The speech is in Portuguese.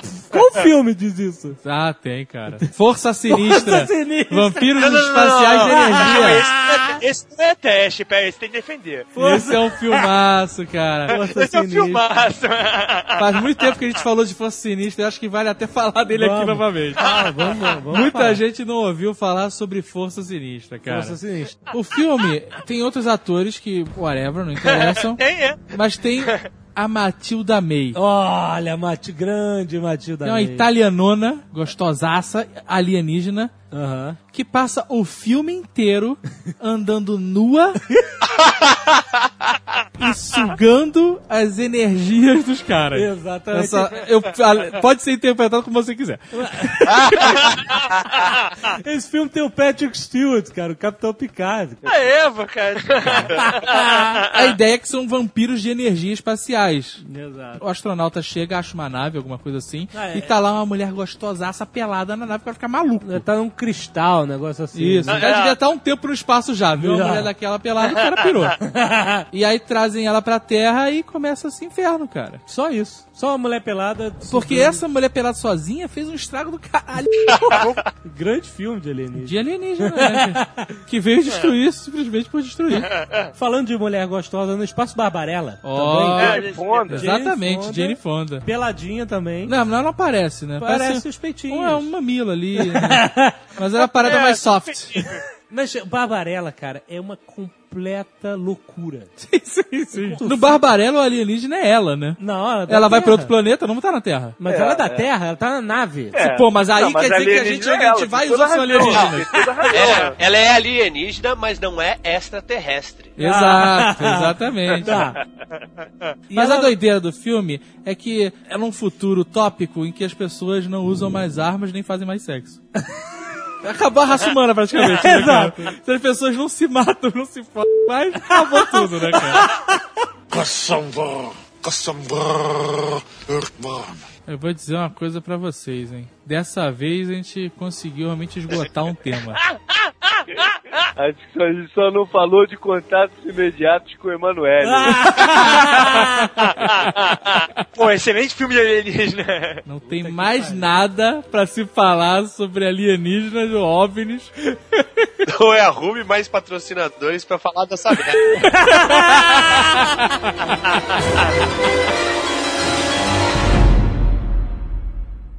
Qual filme diz isso? Ah, tem, cara. Força Sinistra. Força Sinistra. Vampiros Não, não, não, espaciais não, de não. energia. Ah, Esse, esse não é teste, pera, você tem que defender. Esse é um filmaço, cara. Força Esse é um Sinistra. filmaço. né? Faz muito tempo que a gente falou de Força Sinistra. Eu acho que vale até falar dele aqui Vamos. novamente. Ah, vamos, vamos, vamos Muita falar. gente não ouviu falar sobre Força Sinistra, cara. Força Sinistra. O filme tem outros atores que, whatever, não interessam. Tem, é. mas tem a Matilda May. Olha, Mati, grande Matilda. É uma May. italianona, gostosaça, alienígena, Aham. que passa o filme inteiro andando nua e sugando as energias dos caras. Exatamente. Essa- eu- a- pode ser interpretado como você quiser. Esse filme tem o Patrick Stewart, cara, o Capitão Picard. A Eva, cara. A ideia é que são vampiros de energia espaciais. Exato. O astronauta chega, acha uma nave, alguma coisa assim, Ah, é. e tá lá uma mulher gostosaça pelada na nave, o cara fica maluco. Tá num cristal, um negócio assim. Isso, né? já devia estar um tempo no espaço já, viu? Já. A mulher daquela pelada, o cara pirou. e aí trazem ela pra terra e começa esse inferno, cara. Só isso. Só uma mulher pelada. Porque essa é mulher pelada sozinha fez um estrago do caralho. Grande filme de alienígena. De alienígena, né? cara? Que veio destruir simplesmente por destruir. Falando de mulher gostosa no espaço Barbarella. Ó. Também. É, Fonda. Exatamente, Fonda. Jane Fonda. Peladinha também. Não, mas ela não aparece, né? Parece, um- os peitinhos. um, é um mamilo ali, né? Mas era uma parada É, mais soft. Mas Barbarella, cara, é uma completa loucura. sim, sim. No Barbarella, o alienígena é ela, né? Na hora da Ela vai Terra. pra outro planeta, não tá na Terra. Mas ela é da Terra, ela tá na nave. É. Pô, mas aí Não, mas quer dizer que a gente alienígena é ela, identifica e tem os toda outros são razão. alienígenas. Tem toda razão, É, né? ela é alienígena, mas não é extraterrestre. Exato, exatamente. Tá. E Mas ela- a doideira do filme é que é um futuro tópico em que as pessoas não usam mais armas nem fazem mais sexo. Acabou a raça humana, praticamente. Né, cara? Se as pessoas não se matam, não se fodem mais, acabou tudo, né, cara? Caçamba, caçamba, Earthworm. Eu vou dizer uma coisa pra vocês, hein. Dessa vez a gente conseguiu realmente esgotar um tema. A gente só não falou de contatos imediatos com o Emanuel. Pô, excelente filme de alienígena. Não tem mais nada pra se falar sobre alienígenas ou OVNIs. Não é a Ruby, mais patrocinadores pra falar dessa merda.